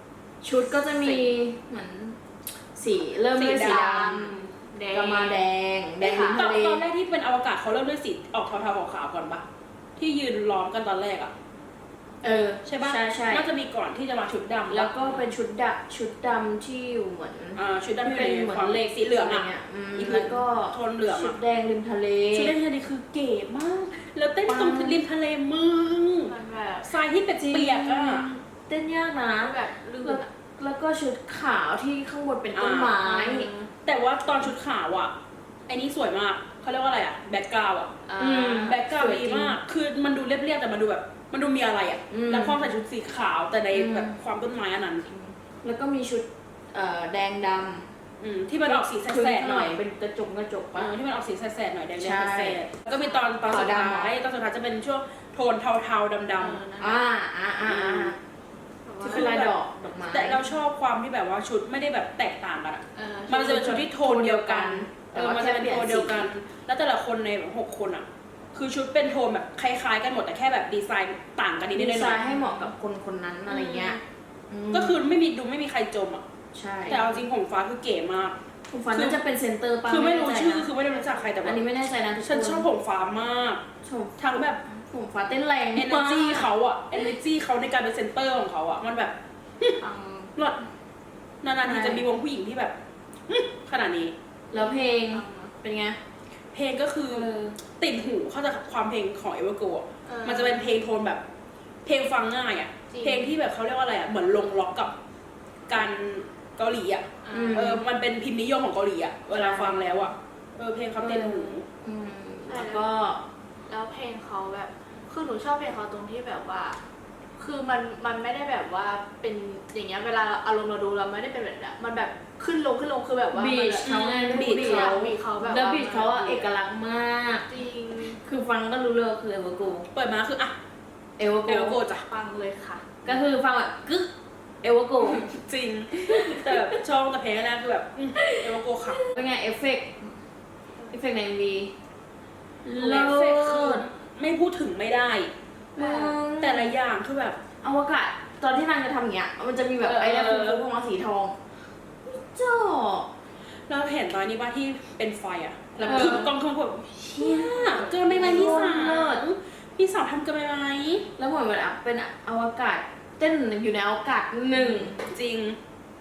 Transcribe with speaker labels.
Speaker 1: ชุดก็จะมีเหมือนสีเริ่มด้วย
Speaker 2: สี
Speaker 1: สี
Speaker 2: ด
Speaker 1: ด
Speaker 3: แดำง
Speaker 1: ก็มาแดง แดง
Speaker 3: ค่ะ
Speaker 1: ริม
Speaker 2: ตอ
Speaker 1: ทะ
Speaker 2: น
Speaker 1: เล
Speaker 2: ตอนแรกที่เป็นอวกาศเขาเริ่มด้วยสีออกเทาๆขาวๆก่อนปะที่ยืนล้อมกันตอนแรกอะ
Speaker 1: เออ
Speaker 2: ใช่ปะ
Speaker 1: ใช่ใช่
Speaker 2: น่าจะมีก่อนที่จะมาชุดดำปะ
Speaker 1: แล้วก็เป็นชุดดำชุดดำที่อยู่เหมือน
Speaker 2: อ่าชุดดำที่
Speaker 1: เป็น
Speaker 2: เป็น
Speaker 1: เหมือน
Speaker 2: ความ
Speaker 1: เหล็ก
Speaker 2: สีเหลือง
Speaker 1: อะไร
Speaker 2: อะ
Speaker 1: เงี้ยอืม
Speaker 2: อีก
Speaker 1: แล้วก็
Speaker 2: โทนเหลืองอะ
Speaker 1: ชุดแดงริมทะเล
Speaker 2: ชุดเล่นทะเลคือเก๋มาก แล้วเต้นตรง
Speaker 1: ปัง
Speaker 2: ริมทะเลมึง
Speaker 3: มันแบบ
Speaker 2: ทรายที่เป็นเปียกๆอะ
Speaker 1: เต้นยากนะ
Speaker 3: แบบลื่น
Speaker 1: แล้ว
Speaker 3: อะ
Speaker 1: แล้วก็ชุดขาวที่ข้างบนเป็นต้นไม้
Speaker 2: แต่ว่าตอนชุดขาวอะไอ้นี่สวยมากเขาเรียกว่าอะไรอะแบ็กกราวอะ
Speaker 3: อ่า
Speaker 1: อืม
Speaker 2: แบ็กกราว
Speaker 1: สวย
Speaker 2: ดี
Speaker 1: จริง
Speaker 2: มาก คือมันดูเรียบๆแต่มันดูแบบ มันดูมีอะไรอะ
Speaker 1: อืม
Speaker 2: แล้วพอใส่ชุดสีขาวแต่ใน
Speaker 1: อืม
Speaker 2: แบบความต้นไม้อันนั้น
Speaker 1: แล้วก็มีชุดเอ่อแดงด
Speaker 2: อืมที่มันออกสีำแสดๆหน่อย
Speaker 1: เป็นกระจกกระจก
Speaker 2: เอ
Speaker 1: ปะ
Speaker 2: อที่มันออกสีแสดๆหน่อยแดงๆ
Speaker 1: ใช่
Speaker 2: แสดๆแล้วก็มีตอนตอนสุด
Speaker 1: ขาวดำ
Speaker 2: ท้ายตอนสุดท้ายจะเป็นช่วงโทนเทาๆดำๆ
Speaker 1: อ่าอ่าอ่าอ่า
Speaker 2: ที่
Speaker 1: ที่
Speaker 2: คื
Speaker 1: คืออลายดอกดอกไม้
Speaker 2: แต่เราชอบความที่แบบว่าชุดไม่ได้แบบแตกต่างกันอะ
Speaker 3: เออ
Speaker 2: มันจะเป็นชุดที่โทนเดียวกัน
Speaker 1: แต่
Speaker 2: เออ
Speaker 1: ว่า
Speaker 2: มันจะเป็น
Speaker 1: แค่
Speaker 2: โทน
Speaker 1: เปลี่ยน
Speaker 2: เดียวกัน
Speaker 1: สี
Speaker 2: แล้วแต่ละคนในแบบหกคนอะ คือชุดเป็นโทนแบบคล้ายๆกันหมดแต่แค่แบบดีไซน์ต่างกันนิด
Speaker 1: ดี
Speaker 2: ๆห
Speaker 1: ไซ
Speaker 2: น่อย
Speaker 1: น์ให้เหมาะกับคนคนนั้นอะไรเงี้ยม
Speaker 2: ๆก็คือไม่มีดูไม่มีใครจมอะ
Speaker 1: ใช่
Speaker 2: แต่เอาจริงผมฟ้าคือเก๋มาก
Speaker 1: ผมฝันน่าจะเป็นเซนเตอร์ป่ะ
Speaker 2: คือไม่รู้
Speaker 1: แน่ใจ
Speaker 2: ชื่อ
Speaker 1: นะ
Speaker 2: คือไม่ได้รู้จักใครแต่
Speaker 1: อั
Speaker 2: ว่าน
Speaker 1: นี้ไม่แน่ใจนะทุกคน
Speaker 2: ฉันชอบผมฟ้ามาก
Speaker 1: ชม
Speaker 2: ทั้งแบบ
Speaker 1: ผมฟ้าเต้นแรง
Speaker 2: เอเนอร์จีเขาอะเอเนอร์จีเขาในการเป็นเซนเตอร์ของเขาอะมันแบบ
Speaker 3: ฟัง
Speaker 2: หลอดนานๆทีจะมีวงผู้หญิงที่แบบ ขนาดนี้
Speaker 1: แล้วเพลง
Speaker 3: ฟัง
Speaker 1: เป็นไง
Speaker 2: เพลงก็คือ
Speaker 1: เออ
Speaker 2: ติดหูเข้าใจความเพลงของเอเวอร์โก
Speaker 3: เออ
Speaker 2: มันจะเป็นเพลงโทนแบบ เพลงฟังง่ายอะ
Speaker 3: จริง
Speaker 2: เพลงที่แบบเขาเรียกว่าอะไรอะ เหมือนลงล็อกกับการเกาหลีอะ
Speaker 3: อ่า
Speaker 1: อืม
Speaker 2: เออ มันเป็นพิมพ์นิยมของเกาหลีอะ เวลาฟังแล้วอะ เออ เพลงเขาติดหู
Speaker 1: อืมแล้วก็
Speaker 3: แล้วเพลงเขาแบบ คือหนูชอบเพลงเขาตรงที่แบบว่า คือมันมันไม่ได้แบบว่าเป็นอย่างเงี้ยเวลาอารมณ์เราดูเราไม่ได้เป็นแบบเนี้ยมันแบบขึ้นลงขึ้นลงคือแบบว่า
Speaker 1: บี
Speaker 3: มัน
Speaker 1: ชเขาไง
Speaker 2: บีช
Speaker 1: เขา
Speaker 3: บีชเขาแบบ
Speaker 1: แล้ว
Speaker 3: ว่า
Speaker 1: บีชเขาอะเอกลักษณ์มาก
Speaker 3: จริง
Speaker 1: คือฟังก็รู้เลยว่าคือเอเวอร์โก
Speaker 2: เปิดมาคืออะ
Speaker 1: เอเวอร์
Speaker 2: เอเวอร์โก
Speaker 1: โก
Speaker 2: จ้ะ
Speaker 3: ฟังเลยค่ะ
Speaker 1: ก็คือฟังแบบกึ๊กเอเวอร์โก
Speaker 2: จริง แต่แบบชอบแต่เพลงแรกคือแบบอืมเอเวอร์โกค่ะ
Speaker 1: เป็นไงเอฟเฟกต์เอฟเฟกต์ในเอ็มวี
Speaker 2: เลิศคือไม่พูดถึงไม่ได้
Speaker 1: แต่
Speaker 2: แต่ละอย่างคือแบบ
Speaker 1: อวกาศตอนที่นางจะทำอย่างเงี้ย มันจะมีแบบ
Speaker 2: เออ
Speaker 1: ไอ้เนี่ย
Speaker 2: เอ
Speaker 1: ฟุ้
Speaker 2: อ
Speaker 1: งๆออกมาสีทองจ้า
Speaker 2: เราเห็นตอนนี้ว่าที่เป็นไฟอะ แล้ว
Speaker 1: เออ
Speaker 2: คือกล้องข้างบนเชี่ยเกินไปไหมพี่สาวพี่สาวทำเกินไปไหม
Speaker 1: แล้วเหมือนแบบเป็นอวกาศเต้นอยู่ในอวกาศหนึ่ง
Speaker 2: จริง